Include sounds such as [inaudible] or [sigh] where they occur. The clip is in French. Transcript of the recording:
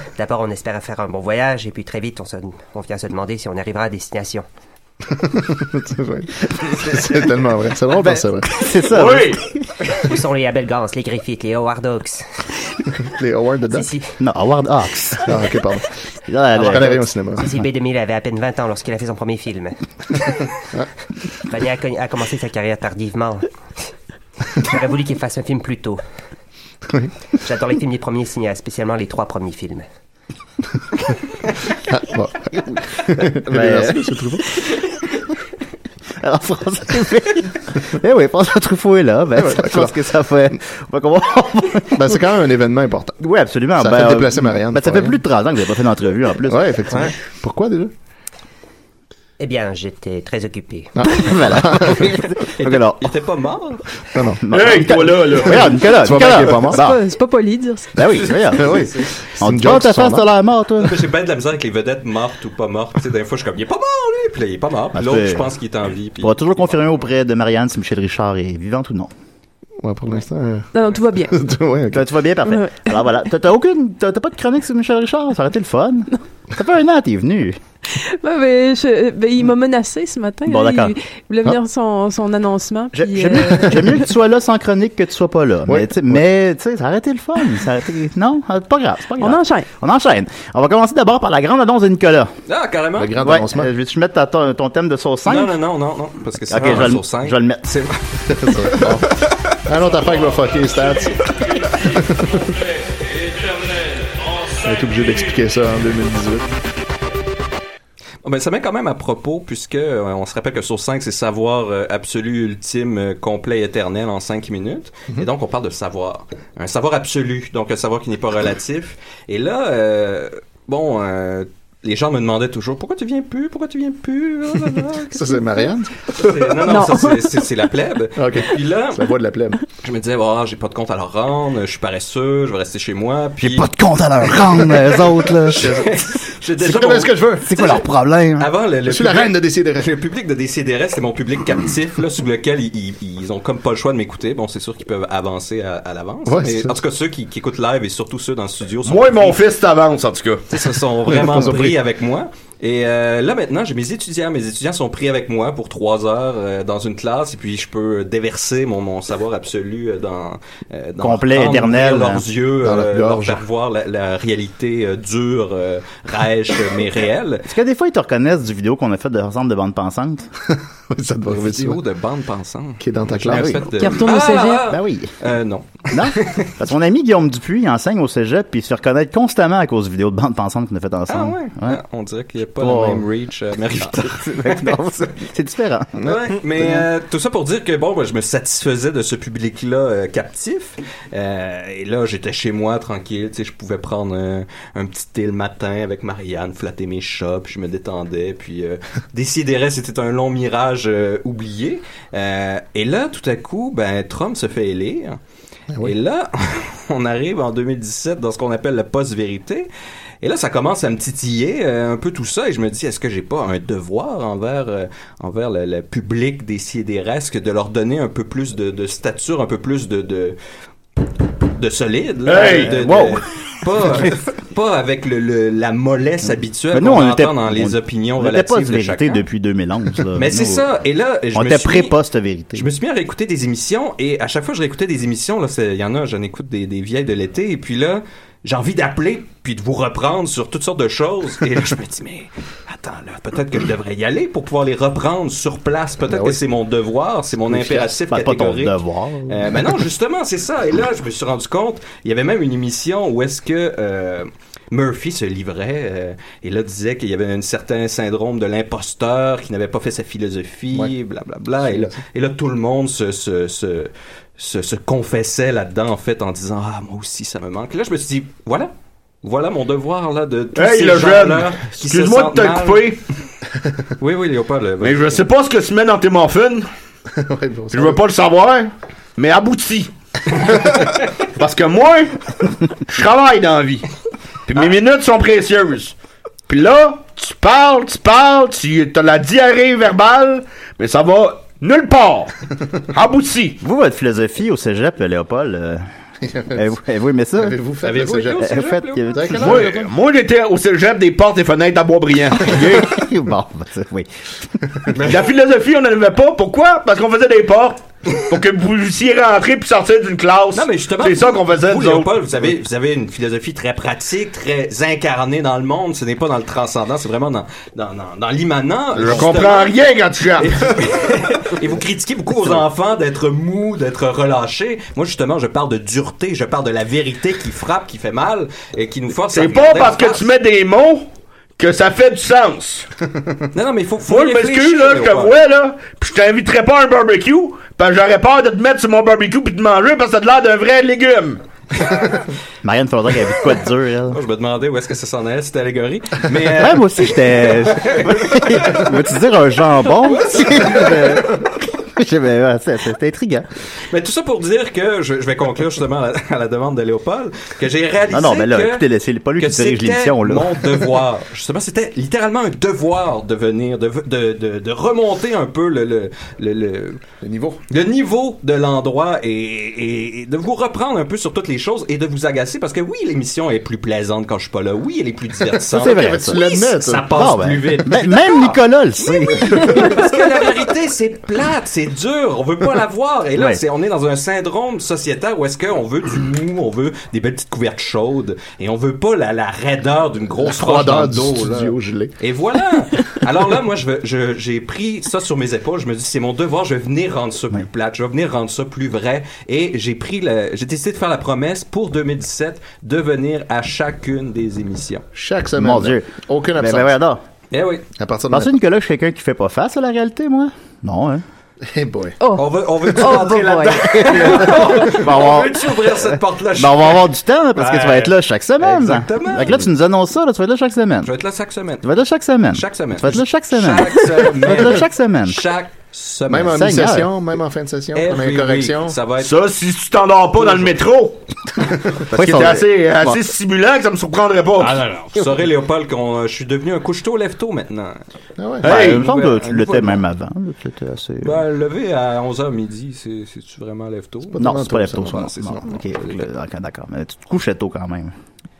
D'abord, on espère faire un bon voyage, et puis très vite, on, se- on vient se demander si on arrivera à destination. [laughs] C'est vrai. C'est tellement vrai. C'est drôle Ben, parce que c'est vrai. C'est ça. Oui! hein. Où sont les Abel Gance, les Griffith, les Howard Hawks [laughs] Les Howard dedans. Si, si, Non, Howard Hawks. Ah, ok, pardon. Là, Je là, connais rien au cinéma. si, si, B2000 avait à peine 20 ans lorsqu'il a fait son premier [laughs] film. Vanier a, con- a commencé sa carrière tardivement. J'aurais voulu qu'il fasse un film plus tôt. J'adore les films des premiers cinéastes, spécialement les trois premiers films. [laughs] Ah, [laughs] bon. [laughs] Eh ben, [laughs] Alors, François Eh oui, François Truffaut est là. Eh Ben, ça, je pense que ça fait... on va commencer- Ben, c'est quand même un événement important. oui, absolument. Ça a ben, fait euh, déplacer Marianne, Ben, ça pour fait rien. plus de 30 ans que vous n'avez pas fait d'entrevue, en plus. Ouais, effectivement. Pourquoi déjà? Bah, Eh bien, j'étais très occupé. Ah, [laughs] [laughs] voilà. Donc, alors, Il était pas mort? [laughs] Non, non. Hey, toi [laughs] là, là! Regarde, Nicolas, Tu vas Nicolas. bien qu'il est pas mort. Bon, pas- c'est pas poli de dire ça. [laughs] ben oui, regarde. Ah [laughs] oui. On une te voit joke, ta sûrement. face, t'as l'air mort, toi. J'ai bien de la misère avec les vedettes mortes ou pas mortes. Tu sais, des fois, je suis comme, il est pas mort, lui! Puis là, il est pas mort. Puis Ah, l'autre, c'est- je pense qu'il est en vie. Puis... On va toujours confirmer auprès de Marianne si Michel Richard est vivante ou non. Ouais, pour l'instant. euh, Non, non, tout va [laughs] bien. ouais, ok. Toi, tu vas bien, parfait. Ouais. Alors voilà, t'as t'as aucune, t'as t'as pas de chronique sur Michel Richard, ça aurait été le fun. Ça fait un an, t'es venu. Ouais, ben, je- ben, il m'a menacé ce matin. Bon, là. d'accord. Ah. Il, il voulait venir son, son annoncement. J'ai- puis, J'aime euh, mieux, j'aime mieux que tu sois là sans chronique que tu sois pas là. Ouais. Mais, tu sais, mais, tu sais, ça aurait été le fun. Ça aurait été- Non, ah, pas grave, c'est pas grave. on enchaîne. On enchaîne. On va commencer d'abord par la grande annonce de Nicolas. Ah, carrément? Le grand Ouais, annoncement. euh, Veux-tu mettre ta- ton, ton thème de sauce 5? Non, non, non, non, non. Parce que c'est Ok, vraiment je vais, un le, sur cinq. je vais le mettre. [laughs] C'est vrai. Un autre affaire qui va fucker les stats. On est obligé d'expliquer ça en 2018. Oh, ben, ça met quand même à propos, puisque euh, on se rappelle que sur 5, c'est savoir euh, absolu, ultime, euh, complet, éternel en 5 minutes. Mhm. Et donc, on parle de savoir. Un savoir absolu, donc un savoir qui n'est pas relatif. Et là, euh, bon, euh, les gens me demandaient toujours, pourquoi tu viens plus? Pourquoi tu viens plus? Blablabla. Ça, c'est Marianne. C'est- Non, non, Non. ça, c'est- c'est c'est la plèbe. [laughs] Ok. Puis là, C'est la voix de la plèbe. je me disais, oh, j'ai pas de compte à leur rendre, je suis paresseux, je vais rester chez moi. Puis, Pas de compte à Ah. leur rendre, eux autres, là. j'ai C'est déjà comme mon- ce que je veux. C'est quoi leur problème? Avant, le, le Je suis la public- reine de décider. Le public de DCDRS, c'est mon public captif, là, sur lequel ils, ils, ils ont comme pas le choix de m'écouter. Bon, c'est sûr qu'ils peuvent avancer à, à l'avance. Ouais, c'est mais ça. en tout cas, ceux qui, qui écoutent live et surtout ceux dans le studio sont, Moi et mon fils t'avancent, en tout cas. [laughs] tu sais, se sont vraiment Ils sont pris pris. avec moi. Et euh, là maintenant, j'ai mes étudiants. Mes étudiants sont pris avec moi pour trois heures euh, dans une classe et puis je peux déverser mon, mon savoir absolu euh, dans, euh, dans Complet, dans- éternel, dans hein, leurs yeux, dans leur euh, leur gorge. faire voir la, la réalité euh, dure, euh, rêche, mais réelle. Est-ce que des fois, ils te reconnaissent du vidéo qu'on a fait de ensemble de bande [laughs] pensante? ça doit Une vidéo de bande pensante. Qui est dans ta classe. J'ai fait, euh, Qui retourne au ah, cégep. ah, Ben oui. Euh, non. [laughs] Non? Parce que mon ami Guillaume Dupuis, il enseigne au cégep, puis il se fait reconnaître constamment à cause de vidéos de bande pensante qu'on a faites Ah ensemble. ouais. Ouais. Ah, On dirait qu'il n'y a pas Oh. le même reach à Marie [laughs] Non, c'est- C'est différent. Ouais, mais euh, tout ça pour dire que bon, ben, je me satisfaisais de ce public-là euh, captif. Euh, et là, j'étais chez moi tranquille, tu sais, je pouvais prendre un, un petit thé le matin avec Marianne, flatter mes chats, puis je me détendais, puis [laughs] euh, décidérait, c'était un long mirage euh, oublié. Euh, et là, tout à coup, ben Trump se fait élire. Ah Et là, [laughs] on arrive en 2017 dans ce qu'on appelle la post-vérité. Et là, ça commence à me titiller euh, un peu tout ça, et je me dis, est-ce que j'ai pas un devoir envers euh, envers le, le public des sidéresques de leur donner un peu plus de, de stature, un peu plus de de, de solide, là, Hey, de- de- wow. [laughs] pas pas avec le, le- la mollesse habituelle Mais qu'on entend dans les on- opinions on était relatives pas de vérité chacun. depuis 2011. là. Mais c'est Nous, ça. Et là, je on me était suis- pré-post-vérité. je me suis mis à réécouter des émissions et à chaque fois que je réécoutais des émissions, là, c'est- il y en a, j'en écoute des, des vieilles de l'été et puis là, j'ai envie d'appeler puis de vous reprendre sur toutes sortes de choses. Et là, je me dis, mais attends, là, peut-être que je devrais y aller pour pouvoir les reprendre sur place. Ben Peut-être que c'est mon devoir, c'est mon impératif Pas- pas ton catégorique. devoir. Euh, ben non, justement, c'est ça. Et là, je me suis rendu compte, il y avait même une émission où est-ce que euh, Murphy se livrait euh, et là disait qu'il y avait un certain syndrome de l'imposteur, qui n'avait pas fait sa philosophie, blablabla. Et, là, et là, tout le monde se... se, se se, se confessait là-dedans en fait en disant ah moi aussi ça me manque Et là je me suis dit voilà voilà mon devoir là de tous Hey, ces le gens-là jeune! qui se Excuse-moi de sentent te mal. couper, oui oui Léopold vas-y. mais je sais pas ce que tu mets dans tes [laughs] morphines. Je veux pas le savoir, [laughs] mais abouti. Parce que moi, je travaille dans la vie. Puis Ah. mes minutes sont précieuses. Puis là, tu parles, tu parles, tu as la diarrhée verbale, mais ça va nulle [laughs] part. Abouti. Vous, votre philosophie au cégep, [laughs] Léopold, euh, avez-vous avez-vous aimé ça? Avez-vous fait Avez-vous le été au cégep? cégep, En fait, il y avait- Vous avez quel âge, Moi, Antoine? moi, j'étais au cégep des portes et fenêtres à [laughs] Boisbriand. OK? bon, ben, ça, oui. La philosophie, on n'en avait pas. Pourquoi? Parce qu'on faisait des portes pour que vous puissiez rentrer puis sortir d'une classe. Non, mais justement. C'est ça qu'on faisait, Vous, nous autres. Léopold, vous avez, vous avez une philosophie très pratique, très incarnée dans le monde. Ce n'est pas dans le transcendant, c'est vraiment dans, dans, dans, dans l'immanent. Je justement. comprends rien quand tu chantes. Et [laughs] vous critiquez beaucoup aux enfants d'être mous, d'être relâchés. Moi, justement, je parle de dureté, je parle de la vérité qui frappe, qui fait mal et qui nous force à C'est pas regarder en parce que face. tu mets des mots que ça fait du sens. [laughs] Non, non, mais il faut, faut Moi, je réfléchir, m'excuse, là, je te Léopold. vois, là, pis je t'inviterai pas à un barbecue, parce que j'aurais peur de te mettre sur mon barbecue pis de manger parce que t'as de l'air d'un vrai légume. Marianne, faudrait qu'elle ait vu de quoi de dur, elle. Moi, Je me demandais où est-ce que ça s'en allait, cette allégorie. Mais, euh, Ouais, moi aussi, j'étais. [laughs] [laughs] Veux-tu dire un [laughs] jambon? J'ai- ben, ouais, c'est- C'était intriguant. mais tout ça pour dire que, je, je vais conclure justement à la, à la demande de Léopold, que j'ai réalisé Non, non, mais là, que... écoutez, c'est pas lui que qui dirige c'était l'émission, là. Mon devoir. Justement, c'était littéralement un devoir de venir, de, de, de, de remonter un peu le, le, le, le, Le niveau. le niveau de l'endroit et, et- et de vous reprendre un peu sur toutes les choses et de vous agacer parce que oui, l'émission est plus plaisante quand je suis pas là. Oui, elle est [laughs] plus Ça, divertissante. c'est vrai. mais tu ça. Oui, l'admets, toi. ça passe Bon, ben, plus vite. Ah! ben, même Nicolas le sait. Parce que la vérité, c'est plate, c'est dur, on veut pas la voir. Et là, Ouais. c'est, on est dans un syndrome sociétaire où est-ce qu'on veut du mou, on veut des belles petites couvertes chaudes, et on veut pas la, la raideur d'une grosse roche dans Froideur le du dos. là. studio gelé. Et voilà! Alors là, moi, je veux- je- j'ai pris ça sur mes épaules. Je me dis, c'est mon devoir, je vais venir rendre ça plus plate, je vais venir rendre ça plus vrai. Et j'ai pris le, j'ai décidé de faire la promesse pour 2017 de venir à chacune des émissions. Chaque semaine. Mon Dieu. Aucune Ben, absence. ben, ouais, non. Eh oui. à partir de Pensez, maintenant. Nicolas, que je suis quelqu'un qui fait pas face à la réalité, moi? Non, hein. Hey boy. On veut, on veut Oh. boy. [laughs] Bon, Ben, on- On veut-tu ouvrir cette porte-là? Ben, on va avoir du temps, hein, parce que tu vas être là chaque semaine. Exactement. Fait que là, tu nous annonces ça, là, tu vas être là chaque semaine. Je vais être là chaque semaine. Tu vas être là chaque semaine. Chaque semaine. Tu vas être là chaque semaine. Chaque semaine. Tu vas être là chaque semaine. Chaque semaine. Même en Seigneur. Eh mi-session, même en fin de session, Every comme une week, correction. Ça va être. Ça, si tu t'endors pas dans le métro, parce Ouais, que ça t'es va- assez, assez stimulant que ça me surprendrait pas. Ah, Vous saurez, Léopold, qu'on, euh, je suis devenu un couche-tôt lève-tôt maintenant. Ah ouais. Ben, Hey, il me semble que nouvelle- tu l'étais nouvelle- même avant. là, tu étais assez- Ben, lever à 11h midi, c'est- c'est-tu vraiment lève-tôt? Non, c'est pas lève-tôt, ça, ça. non, non. c'est Non, ok, d'accord, d'accord. Mais tu te couchais tôt quand même.